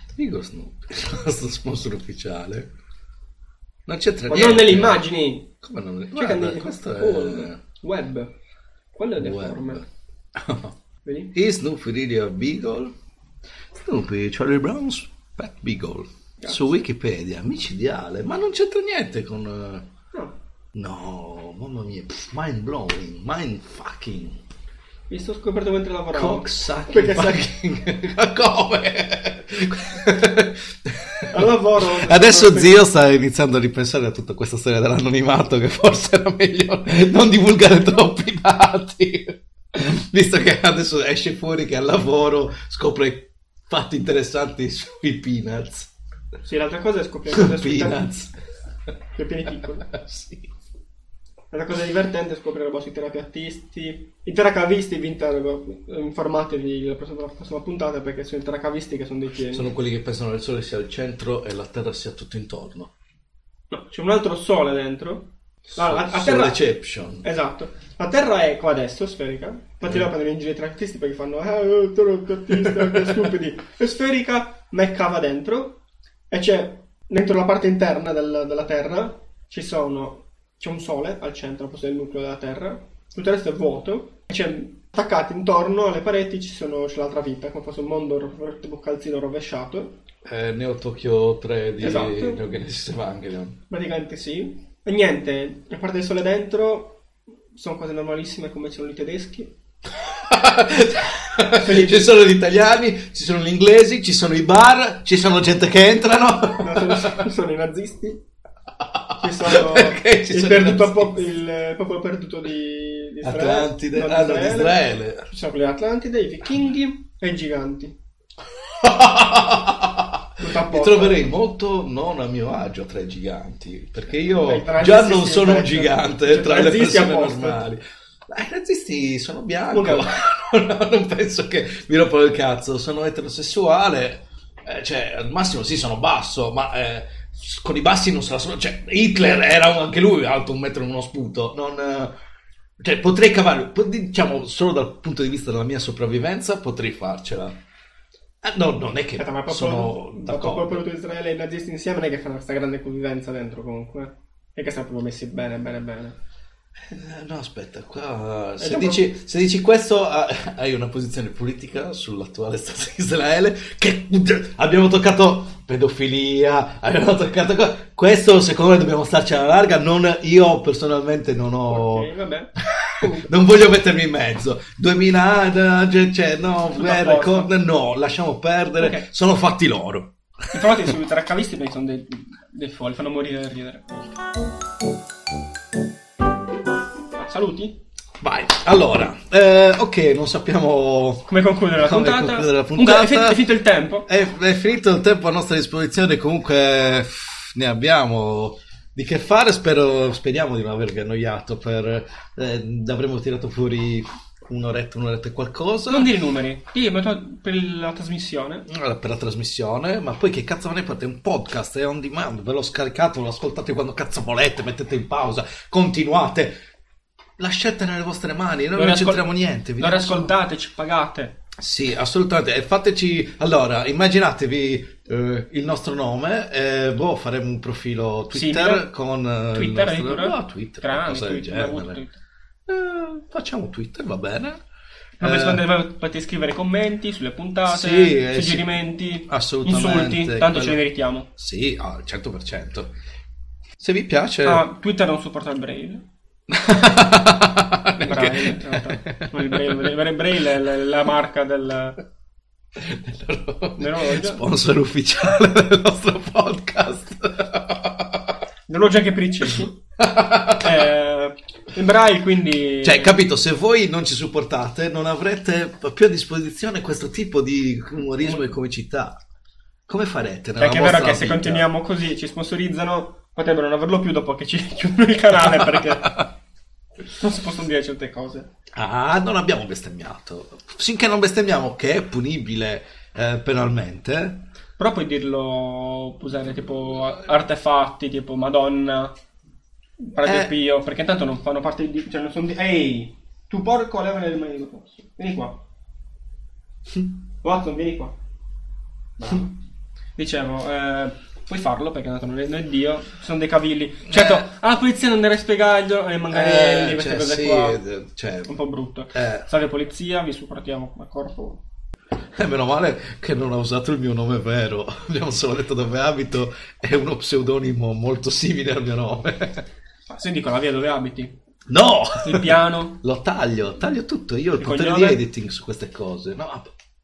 Dico Snoopy, il nostro sponsor ufficiale. Non c'entra Ma niente. non nelle immagini. Come non nelle nelle- questo è... Web. Quello è deforme. Vedi? Is Snoopy really a Beagle? Snoopy, Charlie Brown's Pet Beagle. Cazzo. Su Wikipedia, micidiale, ma non c'entra niente con... eh, No. No, mamma mia, pff, mind blowing, mind fucking, Mi sto scoperto mentre lavoravo. cocksucking, Perché sai- fucking... Come? Al lavoro. Adesso zio sta iniziando a ripensare a tutta questa storia dell'anonimato che forse era meglio non divulgare troppi dati. Visto che adesso esce fuori che al lavoro scopre fatti interessanti sui peanuts. Sì, l'altra cosa è scoprire cose sui Peanuts. Sui piani piccoli. sì. L'altra cosa divertente è scoprire roba sui terapeutisti. I teracavisti, vi interrogo, informatevi la prossima, la prossima puntata perché sono i teracavisti che sono dei pieni. Sono quelli che pensano che il sole sia al centro e la terra sia tutto intorno. No, c'è un altro sole dentro. Allora, a- a Soul terra- Exception. Esatto. La Terra è qua adesso, sferica. Infatti Mm. loro prendono in giro i terapeutisti perché fanno Ah, oh, terapeutista, che stupidi. È sferica, ma è cava dentro. E c'è, dentro la parte interna del- della Terra, ci sono... C'è un sole al centro, questo è il nucleo della Terra. Tutto il resto è vuoto. E c'è attaccati intorno alle pareti ci sono, c'è l'altra vita, come fosse un mondo tipo calzino rovesciato. Eh, Neo Tokyo 3 di Esatto. Neo Genesis Evangelion. Praticamente sì. E niente, a parte il sole dentro, sono cose normalissime come ci sono i tedeschi. ci sono gli italiani, ci sono gli inglesi, ci sono i bar, ci sono gente che entrano. No, sono, sono i nazisti. Sono il, perduto i nazisti? pop- il popolo perduto di, di Israele. Atlantide, no, di ah, no, di Israele. Ci sono quelli Atlantide, i vichinghi e i giganti. Mi troverei molto non a mio agio tra i giganti, perché io Beh, già non sono un gigante cioè, tra le persone normali. Ma I nazisti sono bianco, no, non penso che mi rompono il cazzo, sono eterosessuale, eh, cioè al massimo sì sono basso, ma eh, con i bassi non se la sono... Cioè Hitler era anche lui alto un metro e uno sputo, non... eh, cioè potrei cavare, po- diciamo solo dal punto di vista della mia sopravvivenza potrei farcela. Ah, no, non è che Aspetta, ma proprio, sono d'accordo. perduto di Israele e i nazisti insieme non è che fanno questa grande convivenza dentro comunque. E che siamo proprio messi bene, bene, bene. Eh, No, aspetta, qua se, dopo- dici, se dici questo ah, hai una posizione politica sull'attuale Stato di Israele che abbiamo toccato pedofilia, abbiamo toccato questo secondo me dobbiamo starci alla larga, non, io personalmente non ho... Ok, vabbè. Non voglio mettermi in mezzo. 2000, cioè, cioè, no, Tutto guerre, a posto. con- no, lasciamo perdere, Ok. sono fatti loro. Informati sui traccavisti perché sono dei, dei folli, fanno morire da ridere. Saluti? Vai, allora, eh, ok, non sappiamo Come concludere la Come puntata? concludere la Comunque, è, puntata? fi- è finito il tempo. È, è finito il tempo a nostra disposizione, comunque ne abbiamo di che fare. Spero, speriamo di non avervi annoiato. Per, eh, avremo tirato fuori un'oretta, un'oretta e qualcosa Non dire i numeri. Io metto per la trasmissione. Allora, per la trasmissione. Ma poi che cazzo ve ne fate? È un podcast, è on demand. Ve l'ho scaricato, lo ascoltate quando cazzo volete, mettete in pausa, continuate. La scelta è nelle vostre mani, noi non ascol- c'entriamo niente. vi Non dico solo- ascoltate, ci pagate. Sì, assolutamente. E fateci. Allora, immaginatevi eh, il nostro nome. E boh, faremo un profilo Twitter Simile. con. eh, il Twitter, nostro... addirittura? No, Twitter, del Twitter. Twitter. Eh, facciamo Twitter, va bene. Eh, potete- potete scrivere commenti sulle puntate, Sì, eh, suggerimenti, insulti, tanto ce quello- ne meritiamo. Sì, al 100%. Se vi piace. Ah, Twitter non supporta il braille. Braille, il braille, il braille è la, marca del... Dell'orologio. Sponsor ufficiale del nostro podcast. Dell'orologio anche per i ciechi. eh, il braille quindi... Cioè, capito, se voi non ci supportate, non avrete più a disposizione questo tipo di umorismo e comicità. Come farete? Perché è vero che se vita? continuiamo così, ci sponsorizzano, potrebbero non averlo più dopo che ci chiudono il canale perché non si possono dire certe cose. Ah, non abbiamo bestemmiato. Finché non bestemmiamo, che è punibile eh, penalmente. Però puoi dirlo, usare tipo artefatti, tipo Madonna. Padre Eh. Pio, perché tanto non fanno parte di... Cioè non sono di... Ehi, tu porco levane le mani dal posto. Vieni qua. Watson, vieni qua. Dicevo, eh, puoi farlo perché è, non è Dio, ci sono dei cavilli. Certo, Eh. alla polizia non deve spiegarglielo e manganelli, Eh, queste cioè, cose sì, qua. eh, cioè, Un po' brutto. eh, Salve polizia, vi supportiamo come corpo. eh, meno male che non ha usato il mio nome vero. Abbiamo solo detto dove abito. È uno pseudonimo molto simile al mio nome. Ah, se dico la via dove abiti, No! il piano. Lo taglio, taglio tutto. Io ho il Il potere cognome? di editing su queste cose. No,